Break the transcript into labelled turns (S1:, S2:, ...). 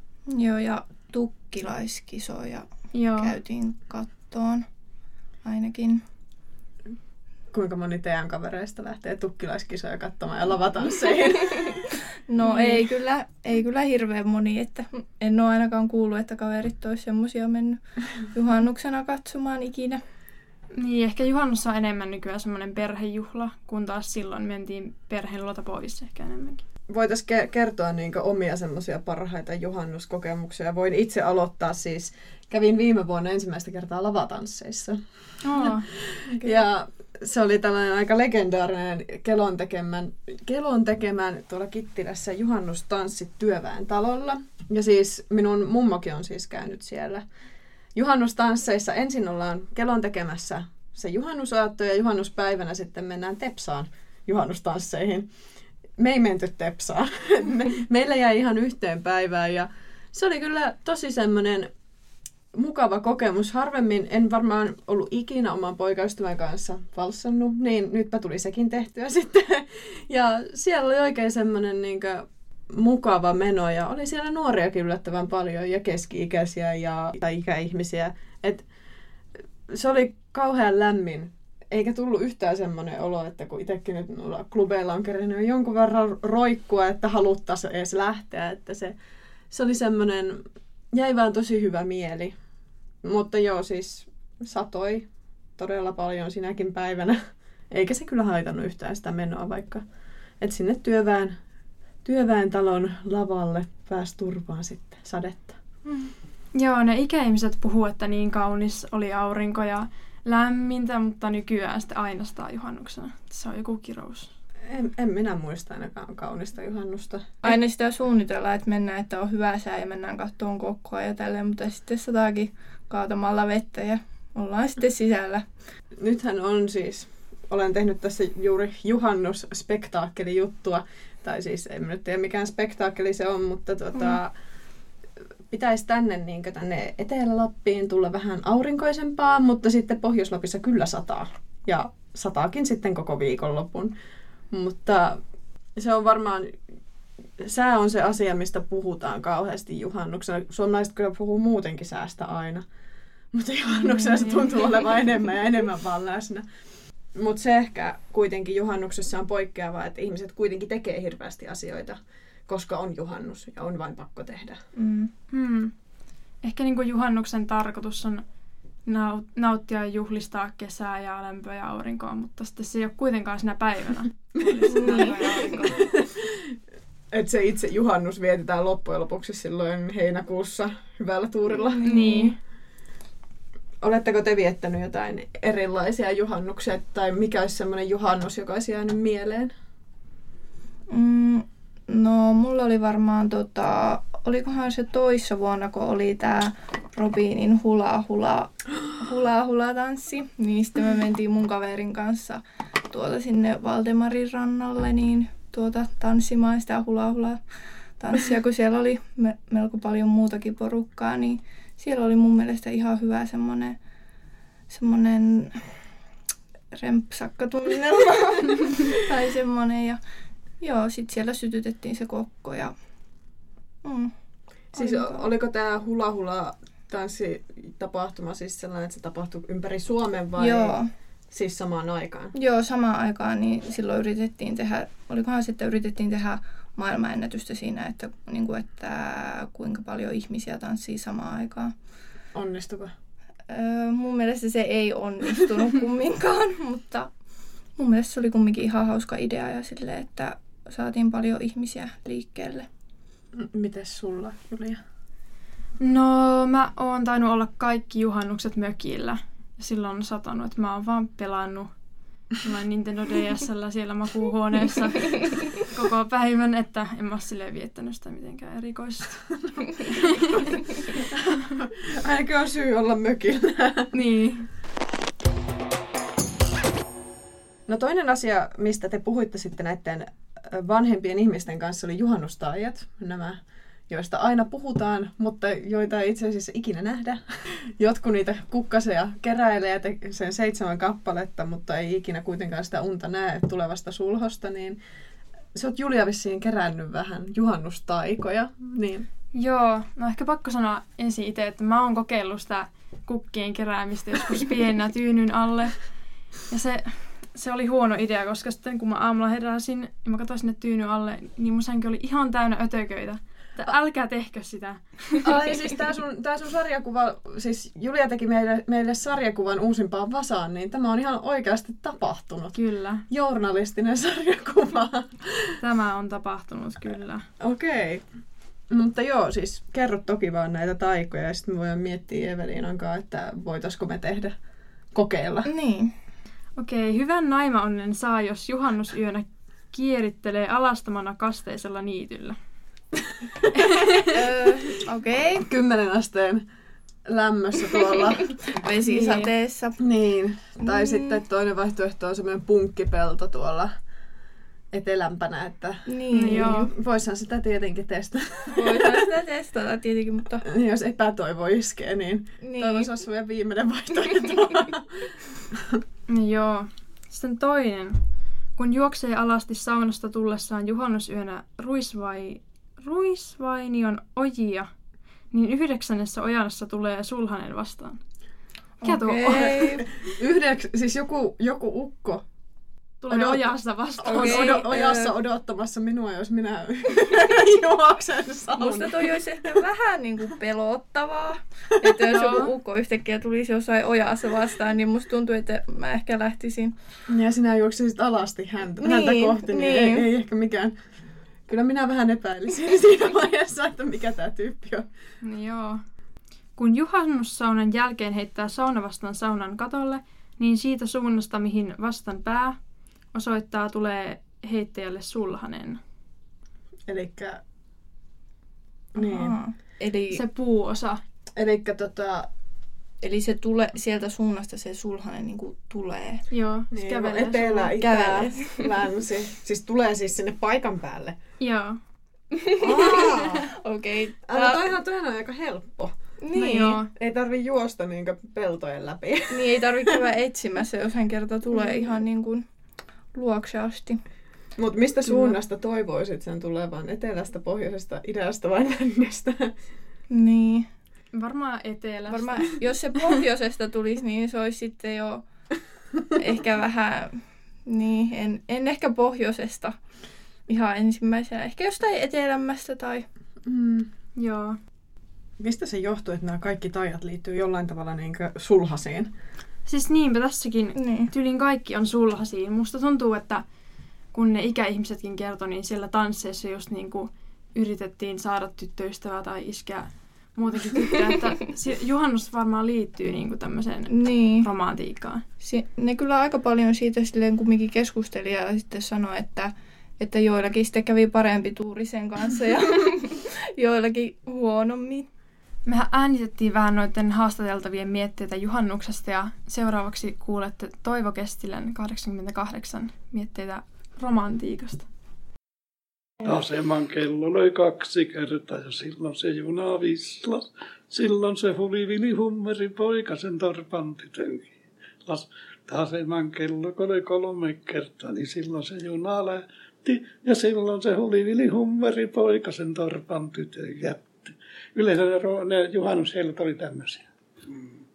S1: Joo, ja tukkilaiskisoja
S2: Joo.
S1: käytiin kattoon ainakin.
S3: Kuinka moni teidän kavereista lähtee tukkilaiskisoja katsomaan ja lavatansseihin?
S1: No ei kyllä, ei kyllä hirveän moni, että en ole ainakaan kuullut, että kaverit olisi semmoisia mennyt juhannuksena katsomaan ikinä.
S2: Niin, ehkä juhannus on enemmän nykyään semmoinen perhejuhla, kun taas silloin mentiin perheen luota pois ehkä enemmänkin.
S3: Voitaisiin ke- kertoa niin omia semmoisia parhaita juhannuskokemuksia. Voin itse aloittaa siis. Kävin viime vuonna ensimmäistä kertaa lavatansseissa.
S2: Oo,
S3: Ja se oli tällainen aika legendaarinen Kelon tekemän, Kelon tekemän tuolla Kittilässä juhannustanssit työväen talolla. Ja siis minun mummokin on siis käynyt siellä juhannustansseissa. Ensin ollaan Kelon tekemässä se juhannusaatto ja juhannuspäivänä sitten mennään Tepsaan juhannustansseihin. Me ei menty Tepsaan. Me, meillä jäi ihan yhteen päivään ja se oli kyllä tosi semmoinen mukava kokemus. Harvemmin en varmaan ollut ikinä oman poikaystävän kanssa valssannut, niin nytpä tuli sekin tehtyä sitten. Ja siellä oli oikein semmoinen niin mukava meno ja oli siellä nuoriakin yllättävän paljon ja keski-ikäisiä ja tai ikäihmisiä. Et se oli kauhean lämmin. Eikä tullut yhtään semmoinen olo, että kun itsekin nyt klubeilla on kerännyt jo jonkun verran roikkua, että haluttaisiin edes lähteä. Että se, se oli semmoinen, jäi vaan tosi hyvä mieli. Mutta joo, siis satoi todella paljon sinäkin päivänä. Eikä se kyllä haitannut yhtään sitä menoa, vaikka että sinne työväen, työväen talon lavalle pääsi turvaan sitten sadetta.
S2: Joo, ne ikäihmiset puhuu, että niin kaunis oli aurinko ja lämmintä, mutta nykyään sitten ainoastaan juhannuksena. Se on joku kirous.
S3: En, en minä muista ainakaan kaunista juhannusta.
S1: Aina sitä suunnitellaan, että mennään, että on hyvä sää ja mennään kattoon kokkoa ja tälleen, mutta sitten sataakin kaatamalla vettä ja ollaan sitten sisällä.
S3: Nythän on siis, olen tehnyt tässä juuri juhannusspektaakkelijuttua, tai siis en nyt tiedä mikään spektaakkeli se on, mutta tota, pitäisi tänne, niin tänne Etelä-Lappiin tulla vähän aurinkoisempaa, mutta sitten Pohjois-Lapissa kyllä sataa. Ja sataakin sitten koko viikonlopun. Mutta se on varmaan, sää on se asia, mistä puhutaan kauheasti juhannuksena. Suomalaiset kyllä puhuu muutenkin säästä aina. Mutta juhannuksena se tuntuu olevan enemmän ja enemmän vaan läsnä. Mutta se ehkä kuitenkin juhannuksessa on poikkeavaa, että ihmiset kuitenkin tekee hirveästi asioita, koska on juhannus ja on vain pakko tehdä.
S1: Mm.
S2: Hmm. Ehkä niin kuin juhannuksen tarkoitus on nau- nauttia ja juhlistaa kesää ja lämpöä ja aurinkoa, mutta sitten se ei ole kuitenkaan sinä päivänä. Aurinko.
S3: Et se itse juhannus vietetään loppujen lopuksi silloin heinäkuussa hyvällä tuurilla.
S2: Niin.
S3: Oletteko te viettänyt jotain erilaisia juhannuksia tai mikä olisi semmoinen juhannus, joka olisi jäänyt mieleen?
S1: Mm, no, mulla oli varmaan tota, olikohan se toissa vuonna, kun oli tää Robinin hula hula, hula hula tanssi, niin sitten me mentiin mun kaverin kanssa tuota sinne Valdemarin rannalle, niin tuota tanssimaan sitä hula hula tanssia, kun siellä oli me, melko paljon muutakin porukkaa, niin siellä oli mun mielestä ihan hyvä semmonen, semmonen rempsakkatunnelma tai semmonen ja Joo, sitten siellä sytytettiin se kokko ja... Mm,
S3: Siis oliko tämä hula hula tanssitapahtuma siis sellainen, että se tapahtui ympäri Suomen vai
S1: Joo,
S3: siis samaan aikaan?
S1: joo, samaan aikaan niin silloin yritettiin tehdä, olikohan sitten yritettiin tehdä maailmanennätystä siinä, että, niin kuin, että kuinka paljon ihmisiä tanssii samaan aikaan.
S3: Onnistuko?
S1: Öö, mun mielestä se ei onnistunut kumminkaan, mutta mun mielestä se oli kumminkin ihan hauska idea ja sille, että saatiin paljon ihmisiä liikkeelle.
S3: M- Mites sulla, Julia?
S2: No, mä oon tainnut olla kaikki juhannukset mökillä. Silloin on satanut, että mä oon vaan pelannut jollain Nintendo DSllä siellä makuuhuoneessa koko päivän, että en mä oo silleen viettänyt sitä mitenkään erikoisesti.
S3: Ainakin on syy olla mökillä.
S2: niin.
S3: No toinen asia, mistä te puhuitte sitten näiden vanhempien ihmisten kanssa, oli juhannustaajat. Nämä joista aina puhutaan, mutta joita ei itse asiassa ikinä nähdä. Jotkut niitä kukkaseja keräilee sen seitsemän kappaletta, mutta ei ikinä kuitenkaan sitä unta näe tulevasta sulhosta, niin sä oot Julia vissiin kerännyt vähän juhannustaikoja, niin...
S2: Joo, no ehkä pakko sanoa ensin itse, että mä oon kokeillut sitä kukkien keräämistä joskus pienenä tyynyn alle. Ja se, se oli huono idea, koska sitten kun mä aamulla heräsin ja mä katsoin sinne tyynyn alle, niin mun sänky oli ihan täynnä ötököitä. Että älkää tehkö sitä.
S3: Ai siis tää sun, tää sun sarjakuva, siis Julia teki meille, meille sarjakuvan uusimpaan Vasaan, niin tämä on ihan oikeasti tapahtunut.
S2: Kyllä.
S3: Journalistinen sarjakuva.
S2: Tämä on tapahtunut, kyllä.
S3: Okei. Okay. Mutta joo, siis kerro toki vaan näitä taikoja ja sitten me voidaan miettiä Eveliinan kanssa, että voitaisiko me tehdä, kokeilla.
S1: Niin.
S2: Okei, okay, hyvän naima onnen saa, jos juhannusyönä kierittelee alastamana kasteisella niityllä.
S1: Okei. Okay.
S3: Kymmenen asteen lämmössä tuolla.
S1: Vesisateessa.
S3: Niin. Tai mm. sitten toinen vaihtoehto on semmoinen punkkipelto tuolla etelämpänä, että
S1: niin, niin joo.
S3: voisihan sitä tietenkin testata.
S1: Voisihan sitä testata tietenkin, mutta...
S3: Jos epätoivo iskee, niin, niin. toivoisi olisi meidän viimeinen vaihtoehto.
S2: joo. Sitten toinen. Kun juoksee alasti saunasta tullessaan juhannusyönä ruis vai Ruisvainion ojia, niin yhdeksännessä ojassa tulee sulhanen vastaan.
S3: Mikä okay. tuo on? Yhdeks, siis joku, joku ukko
S2: tulee Odot... ojassa vastaan.
S3: Okay. Odo, ojassa odottamassa minua, jos minä juoksen saunaan.
S1: Musta toi olisi ehkä vähän niin kuin pelottavaa. Että jos joku ukko yhtäkkiä tulisi jossain ojassa vastaan, niin musta tuntuu, että mä ehkä lähtisin.
S3: Ja sinä juoksisit alasti häntä, niin, häntä kohti, niin, niin. Ei, ei ehkä mikään Kyllä minä vähän epäilisin siinä vaiheessa, että mikä tämä tyyppi on.
S2: Niin joo. Kun juhannussaunan jälkeen heittää sauna vastaan saunan katolle, niin siitä suunnasta, mihin vastan pää osoittaa, tulee heittäjälle sulhanen.
S3: Elikkä... Niin.
S1: Eli...
S2: Se puuosa.
S3: Eli tota,
S1: Eli se tule, sieltä suunnasta se sulhanen niin kuin tulee.
S2: Joo, se
S3: niin,
S2: kävelee.
S3: Etelä, itä, länsi. Siis tulee siis sinne paikan päälle.
S2: Joo.
S1: Okei.
S3: Okay. No toihan, toihan on aika helppo.
S1: Niin.
S3: No, joo. Ei tarvi juosta niin peltojen läpi.
S1: Niin, ei tarvi käydä etsimässä, jos hän kerta tulee mm. ihan niin kuin luokse asti.
S3: Mutta mistä suunnasta toivoisit sen tulevan? Etelästä, pohjoisesta, idästä vai lännestä?
S1: Niin.
S2: Varmaan etelästä.
S1: Varmaan, jos se pohjoisesta tulisi, niin se olisi sitten jo ehkä vähän, niin, en, en ehkä pohjoisesta ihan ensimmäisenä. Ehkä jostain etelämmästä tai...
S2: Mm, joo.
S3: Mistä se johtuu, että nämä kaikki tajat liittyy jollain tavalla niin sulhasiin?
S2: Siis niinpä tässäkin niin. tyylin kaikki on sulhasiin. Musta tuntuu, että kun ne ikäihmisetkin kertoi, niin siellä tansseissa just niin kuin yritettiin saada tyttöystävää tai iskeä muutenkin tyttöä, että juhannus varmaan liittyy niin kuin tämmöiseen niin. romantiikkaan.
S1: Si- ne kyllä aika paljon siitä silleen kumminkin keskusteli ja sitten sanoi, että, että joillakin sitten kävi parempi tuuri sen kanssa ja joillakin huonommin.
S2: Mehän äänitettiin vähän noiden haastateltavien mietteitä juhannuksesta ja seuraavaksi kuulette Toivo Kestilän 88 mietteitä romantiikasta.
S4: Aseman kello löi kaksi kertaa ja silloin se juna vislas. Silloin se hulivili hummeri poikasen torpan tytönkin. Aseman kello löi kolme kertaa, niin silloin se juna lähti. Ja silloin se hulivili hummeri poikasen torpan tytön jätti. Yleensä ne, ne juhannushellat oli tämmöisiä. Mm.